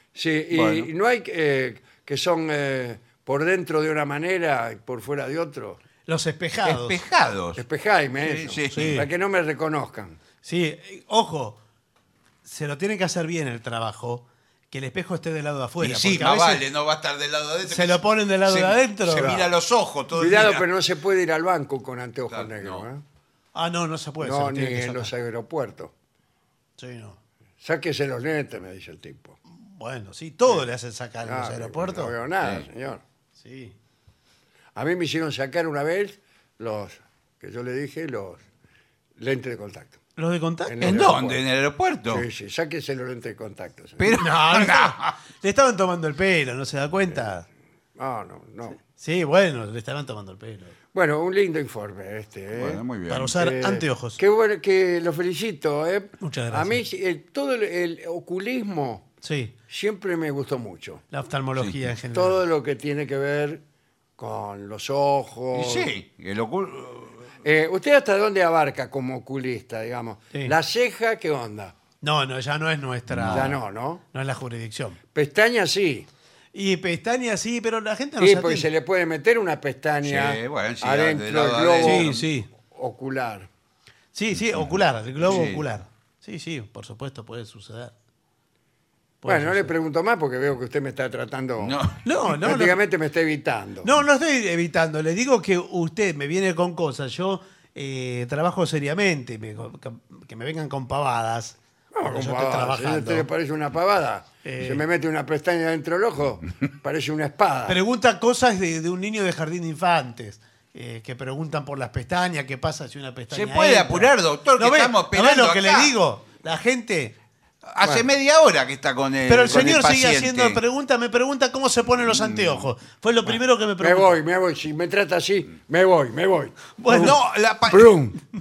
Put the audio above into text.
Sí, y Bueno. no hay eh, que son eh, por dentro de una manera y por fuera de otro. Los espejados. espejados. Espejadme Sí, eso, sí. Sí. para que no me reconozcan. sí, eh, ojo, se lo tienen que hacer bien el trabajo, que el espejo esté del lado de afuera. Y sí, porque a más veces vale, no va a estar del lado de adentro. Se lo ponen del lado Se- de adentro. Ah, Se mira los ojos todo el Cuidado, día. pero no se puede ir al banco con anteojos Claro, negros. no. ¿eh? Ah, no, no se puede. se No, lo ni tienen que en los sacar. aeropuertos. Sí, no. Sáquese los lentes, me dice el tipo. Bueno, sí, todo le hacen sacar en Ah, los aeropuertos. No veo nada, Sí. señor. Sí. A mí me hicieron sacar una vez los, que yo le dije, los lentes de contacto. ¿Los de contacto? En ¿En el dónde? ¿En aeropuerto. el aeropuerto? Sí, sí, sáquese los lentes de contacto. señor. Pero No, no. Le estaban tomando el pelo, ¿no se da cuenta? No, no, no. Sí, bueno, le estaban tomando el pelo. Bueno, un lindo informe este. ¿eh? Bueno, muy bien. Para usar Eh, anteojos. Qué bueno, que lo felicito. ¿eh? Muchas A mí eh, todo el, el oculismo Sí, siempre me gustó mucho. la oftalmología en general. Todo lo que tiene que ver con los Y ojos. sí, el ocul- Eh, ¿Usted hasta dónde abarca como oculista, digamos? Sí. La ceja, ¿qué onda? No, no, ya no es Ah. nuestra. Ya no, ¿no? No es la jurisdicción. Pestaña sí. Y pestañas sí, pero la gente no Sí, se porque se atiende. le puede meter una pestaña Sí, bueno, sí, adentro del del lado globo adentro. Sí, sí. ocular. Sí, sí, ocular, el globo Sí. ocular. Sí, sí, por supuesto puede suceder. Puede Bueno, no le suceder. pregunto más porque veo que usted me está tratando. No. No, no, no. prácticamente me está evitando. No, no estoy evitando. Le digo que usted me viene con cosas. Yo eh, trabajo seriamente. me- que me vengan con pavadas. No, cuando yo compadre, estoy si a trabajando. usted le parece una pavada, Eh. se me mete una pestaña dentro del ojo, parece una espada. Pregunta cosas de, de un niño de jardín de infantes. eh, que preguntan por las pestañas, qué pasa si una pestaña. Se puede entra. apurar, doctor, que ¿No ve? estamos ¿No ve esperando lo que acá? le digo? La gente. Hace Bueno. media hora que está con el Pero el con señor sigue paciente. Mm. haciendo preguntas. Me pregunta cómo se ponen los anteojos. Fue lo primero que me me preguntó. voy, me voy, si me trata así, me voy, me voy. Bueno, No, la pa- Brum,